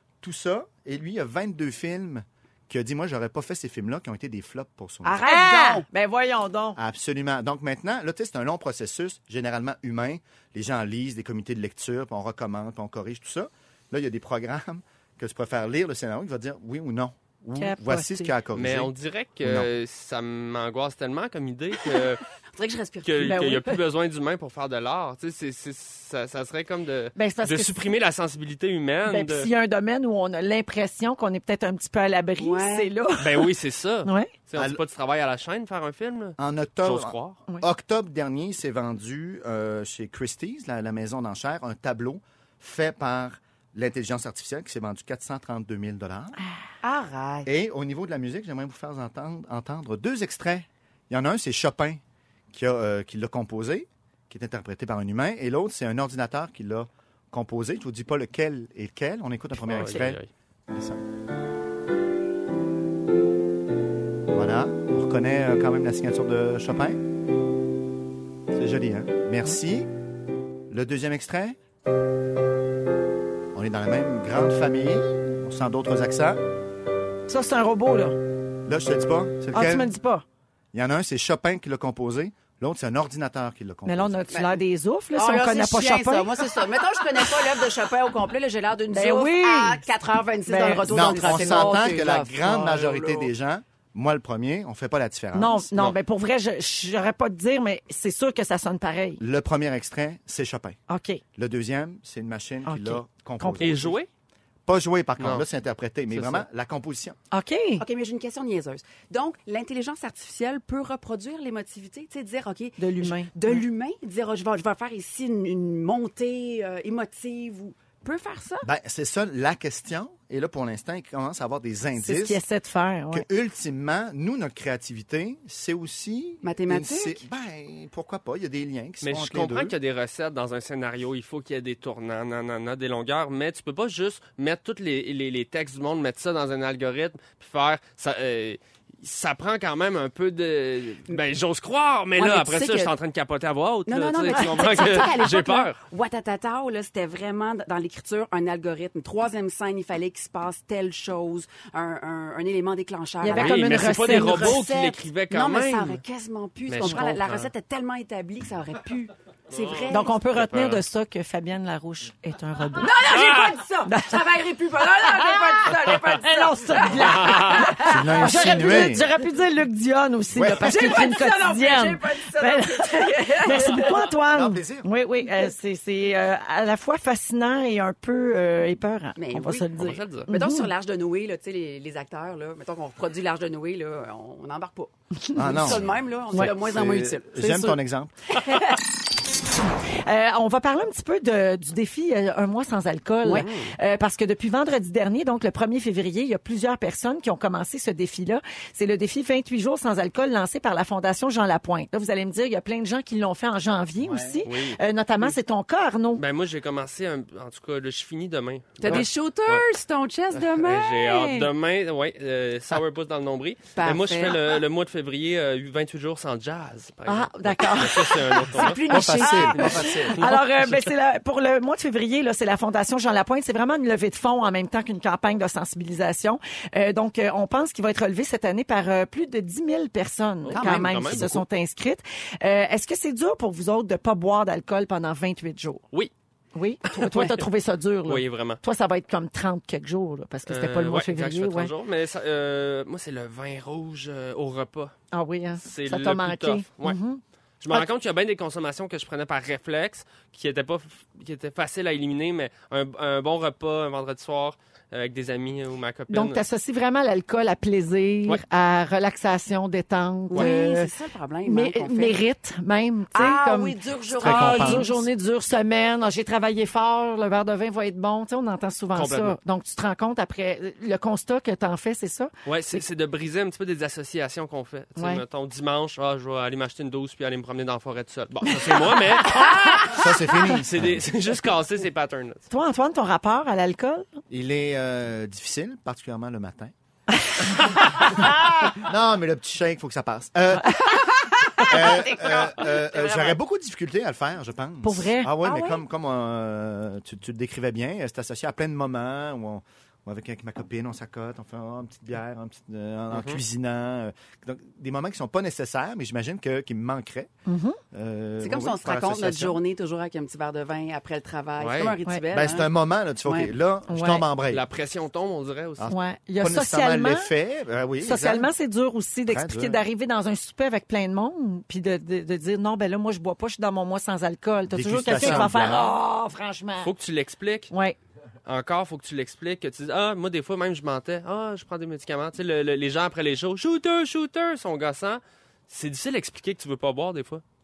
tout ça. Et lui, il y a 22 films qui a dit Moi, j'aurais pas fait ces films-là qui ont été des flops pour Sony. Arrête Ah! donc! Ben voyons donc. Absolument. Donc maintenant, là, tu sais, c'est un long processus, généralement humain. Les gens lisent des comités de lecture, puis on recommande, puis on corrige tout ça. Là, il y a des programmes que tu préfères lire le scénario qui va dire oui ou non. Ou Capoté. voici ce qu'il y a à corriger. Mais on dirait que ça m'angoisse tellement comme idée que On dirait que je respire que- plus. qu'il Ben n'y a oui. plus besoin d'humain pour faire de l'art. Tu sais, c'est- c'est- ça, ça serait comme de, Ben, c'est parce de que- supprimer la sensibilité humaine. Ben, de- puis s'il y a un domaine où on a l'impression qu'on est peut-être un petit peu à l'abri, Ouais. c'est là. Ben oui, c'est ça. Ouais. Tu sais, On fait Alors- pas du travail à la chaîne faire un film. là. En J'ose octobre, croire. Oui. Octobre dernier, il s'est vendu euh, chez Christie's, la, la maison d'enchères, un tableau fait par l'intelligence artificielle qui s'est vendu 432 000 Arrête. Et au niveau de la musique, j'aimerais vous faire entendre, entendre deux extraits. Il y en a un, c'est Chopin qui, a, euh, qui l'a composé, qui est interprété par un humain, et l'autre, c'est un ordinateur qui l'a composé. Je ne vous dis pas lequel est lequel. On écoute un premier Aïe, extrait. aïe, aïe. Descends. Voilà, on reconnaît euh, quand même la signature de Chopin. C'est joli, hein? Merci. Le deuxième extrait. On est dans la même grande famille. On sent d'autres accents. Ça, c'est un robot, là. Là, je te dis pas, c'est Ah, tu me le lequel? dis pas. Il y en a un, c'est Chopin qui l'a composé. L'autre, c'est un ordinateur qui l'a composé. Mais là, on a-tu l'air des oufs, là, si Ah, on là, connaît c'est pas chiant, Chopin? ça. Moi, c'est ça. Mettons, je connais pas l'œuvre de Chopin au complet. là, J'ai l'air d'une Ben zouave oui. à 4h26 dans Ben, le retour Non, dans le on trafic. s'entend Oh, que t'es la rough. grande Oh, majorité là. des gens, moi le premier, on fait pas la différence. Non, non, ben pour vrai, je j'aurais pas de dire, mais c'est sûr que ça sonne pareil. Le premier extrait, c'est Chopin. OK. Le deuxième, c'est une machine Ok. qui l'a composé. Et jouer? Pas joué, par contre. Non. Là, c'est interprété. Mais C'est vraiment, ça. la composition. OK. OK, mais j'ai une question niaiseuse. Donc, l'intelligence artificielle peut reproduire l'émotivité, tu sais, dire, OK. De l'humain. je- De l'humain, dire, oh, je, vais, je vais faire ici une, une montée euh, émotive ou. peut faire ça? Ben, c'est ça la question. Et là, pour l'instant, il commence à avoir des C'est ce indices qu'il essaie de faire. ouais. que, ultimement, nous, notre créativité, c'est aussi... Mathématiques? une- c'est- Ben, pourquoi pas? Il y a des liens qui se Mais font je entre les comprends deux. qu'il y a des recettes dans un scénario, il faut qu'il y ait des tournants, nanana, des longueurs, mais tu peux pas juste mettre tous les, les- les textes du monde, mettre ça dans un algorithme, puis faire ça. euh, ça prend quand même un peu de. Ben, j'ose croire, mais Ouais, là, mais tu après sais ça, que- je suis en train de capoter à voix haute. Non, là, non, non, tu mais sais, tu tu comprends tu sais qu'à que l'époque, j'ai là, peur. Ouattatata, là, c'était vraiment d- dans l'écriture un algorithme. Troisième scène, il fallait qu'il se passe telle chose, un, un- un élément déclencheur. Il y avait Alors, comme Oui, une mais c'est pas recette, des une robots qui recette. l'écrivaient quand non, mais ça aurait même. quasiment pu. Mais Tu je comprends? La, la comprends. recette est tellement établie que ça aurait pu. C'est vrai. Donc, on peut retenir peur. de ça que Fabienne Larouche est un robot. Non, Ah, non, j'ai pas dit ça. Je travaillerai plus. Non, non, j'ai pas dit ça. J'ai pas dit ça. Elle lance ça de là. Tu l'as Ah, J'aurais pu, insinué. dire- j'aurais pu dire Luc Dion aussi, Ouais. là, parce qu'il fait pas une dit ça non plus, j'ai quotidienne. pas dit ça Ben, non Merci beaucoup, Antoine. Non, plaisir. Oui, oui, euh, c'est- c'est euh, à la fois fascinant et un peu euh, épeurant. Mais on va oui. se le On va se dire. Mhm. le dire. Mettons sur l'Arche de Noé, là, tu sais, les, les acteurs, là, mettons qu'on reproduit l'Arche de Noé, là, on on n'embarque pas. Ah non. Ça de même, là, on est de moins en moins C'est- utile. C'est J'aime sûr. ton exemple. Euh, on va parler un petit peu de- du défi euh, un mois sans alcool, Ouais. Euh, parce que depuis vendredi dernier, donc le 1er février, il y a plusieurs personnes qui ont commencé ce défi-là. C'est le défi 28 jours sans alcool lancé par la Fondation Jean Lapointe. Là, vous allez me dire, il y a plein de gens qui l'ont fait en janvier aussi, Oui. Euh, notamment c'est ton cas, Arnaud. Ben, moi, j'ai commencé, un- en tout cas, là, je finis demain. T'as Ouais. des shooters sur ton chest Euh, demain. J'ai hâte. Demain, oui, euh, sourpuss dans le nombril. Parfait. Mais moi, je fais le, le mois de février, euh, 28 jours sans jazz. par Ah, exemple. d'accord. Mais Ça, c'est un autre combat. plus Pas niché. facile, pas facile. Ah! Alors, euh, ben, c'est la- pour le mois de février, là, c'est la Fondation Jean Lapointe. C'est vraiment une levée de fonds en même temps qu'une campagne de sensibilisation. Euh, donc, euh, on pense qu'il va être relevé cette année par euh, plus de 10 000 personnes quand, même, même, quand même, qui se beaucoup. sont inscrites. Euh, Est-ce que c'est dur pour vous autres de pas boire d'alcool pendant 28 jours? Oui, Oui? Toi, toi, t'as trouvé ça dur, là? oui, vraiment. Toi, ça va être comme 30 quelques jours, là, parce que c'était pas le Euh, mois ouais, de février. exact, je fais ouais. 30 jours, mais ça, euh, moi, c'est le vin rouge euh, au repas. Ah oui, hein? C'est ça le t'a plus manqué. tough. Ouais. Mhm. Je me rends compte qu'il y a bien des consommations que je prenais par réflexe, qui étaient pas, f- qui étaient faciles à éliminer, mais un, un bon repas un vendredi soir euh, avec des amis euh, ou ma copine. Donc, t'associes vraiment l'alcool à plaisir, Ouais. à relaxation, détente. Oui, euh, c'est ça le problème. hein, Mais, qu'on fait. mérite même, tu sais, ah comme oui, dure journée. Ah, Récompense. dure journée, dure semaine, Ah, j'ai travaillé fort, le verre de vin va être bon, tu sais, on entend souvent ça. Complètement. Donc tu te rends compte après le constat que t'en fais, c'est ça Ouais, c'est c'est de briser un petit peu des associations qu'on fait. Tu sais, Ouais. mettons, dimanche, ah, je vais aller m'acheter une dose puis aller me promener dans la forêt tout seul. Bon, ça c'est moi, mais Ça, c'est fini. Euh, c'est des- c'est juste casser ces patterns-là. tu sais. Toi Antoine, ton rapport à l'alcool Il est euh, difficile, particulièrement le matin. non, mais le petit shake, il faut que ça passe. Euh, euh, euh, euh, euh, J'aurais beaucoup de difficultés à le faire, je pense. Pour vrai? Ah oui, Ah mais ouais? comme, comme euh, tu, tu le décrivais bien, euh, c'est associé à plein de moments où on... où Avec, avec ma copine, on s'accote, on fait oh, une petite bière un petit- euh, en, en Mm-hmm. cuisinant. euh. Donc, des moments qui sont pas nécessaires, mais j'imagine que- qu'ils me manqueraient. Euh, C'est comme oui, si on oui, se par raconte notre association. journée toujours avec un petit verre de vin après le travail. Ouais. C'est comme un Ouais. rituel. Ben, c'est hein. un moment, là, tu fais, OK, Ouais. là, je Ouais. tombe en break. La pression tombe, on dirait aussi. Ah, Ouais, il y a pas nécessairement socialement l'effet. euh, oui, exact. Socialement, c'est dur aussi d'expliquer, dur. d'arriver dans un souper avec plein de monde, puis de, de, de dire non, ben là, moi, je bois pas, je suis dans mon mois sans alcool. T'as toujours quelqu'un qui va Dégustation de faire, oh, franchement. Faut que tu l'expliques. Ouais. Encore, faut que tu l'expliques. Que tu dis, ah, moi, des fois, même, je mentais. Ah, je prends des médicaments. Tu sais, le- le- les gens après les shows, shooter, shooter, sont gossants. C'est difficile d'expliquer que tu veux pas boire, des fois.